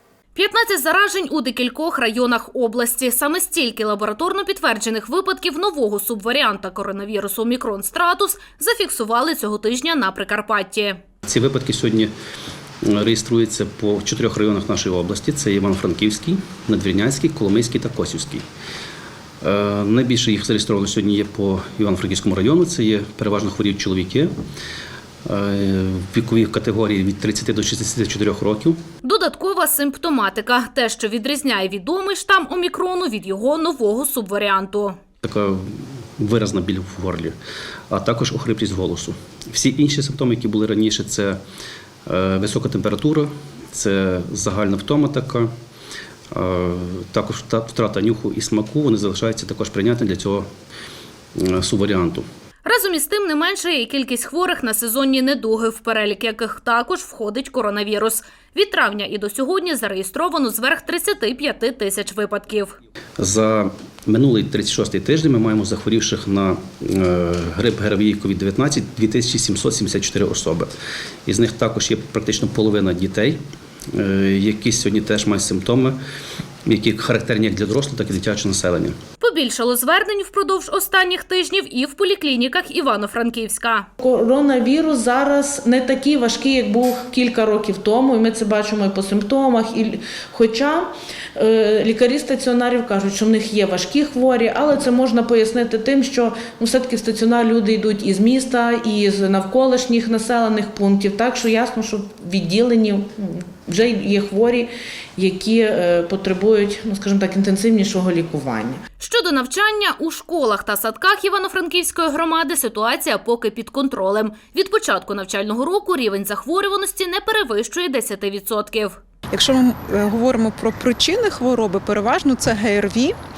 15 заражень у декількох районах області. Саме стільки лабораторно підтверджених випадків нового субваріанта коронавірусу Омікрон Стратус зафіксували цього тижня на Прикарпатті. Ці випадки сьогодні е, реєструються по чотирьох районах нашої області: це Івано-Франківський, Надвірнянський, Коломийський та Косівський. Е, Найбільше їх зареєстровано сьогодні є по Івано-Франківському району. Це є переважно хворі чоловіки е, в віковій категорії від 30 до 64 років. Додаткова симптоматика – те, що відрізняє відомий штам Омікрону від його нового субваріанту. Така виразна біль в горлі, а також охриплість голосу. Всі інші симптоми, які були раніше, це е, висока температура, це загальна втома така, е, також втрата нюху і смаку, вони залишаються також прийнятні для цього е, субваріанту. Разом із тим не менше є кількість хворих на сезонні недуги, в перелік яких також входить коронавірус. Від травня і до сьогодні зареєстровано зверх 35 тисяч випадків. За минулий 36-й тиждень ми маємо захворівших на е, грип ГРВІ COVID-19 2774 особи. Із них також є практично половина дітей, е, які сьогодні теж мають симптоми, які характерні як для дорослого, так і дитячого населення. Побільшало звернень впродовж останніх тижнів і в поліклініках Івано-Франківська. Коронавірус зараз не такий важкий, як був кілька років тому, і ми це бачимо і по симптомах. І... Хоча е, лікарі стаціонарів кажуть, що в них є важкі хворі, але це можна пояснити тим, що ну, все-таки в стаціонар люди йдуть із міста, і з навколишніх населених пунктів. Так що ясно, що в відділенні вже є хворі, які е, потребують, ну скажімо так, інтенсивнішого лікування. Щодо навчання у школах та садках Івано-Франківської громади ситуація поки під контролем. Від початку навчального року рівень захворюваності не перевищує 10%. Якщо ми е, говоримо про причини хвороби, переважно це ГРВІ,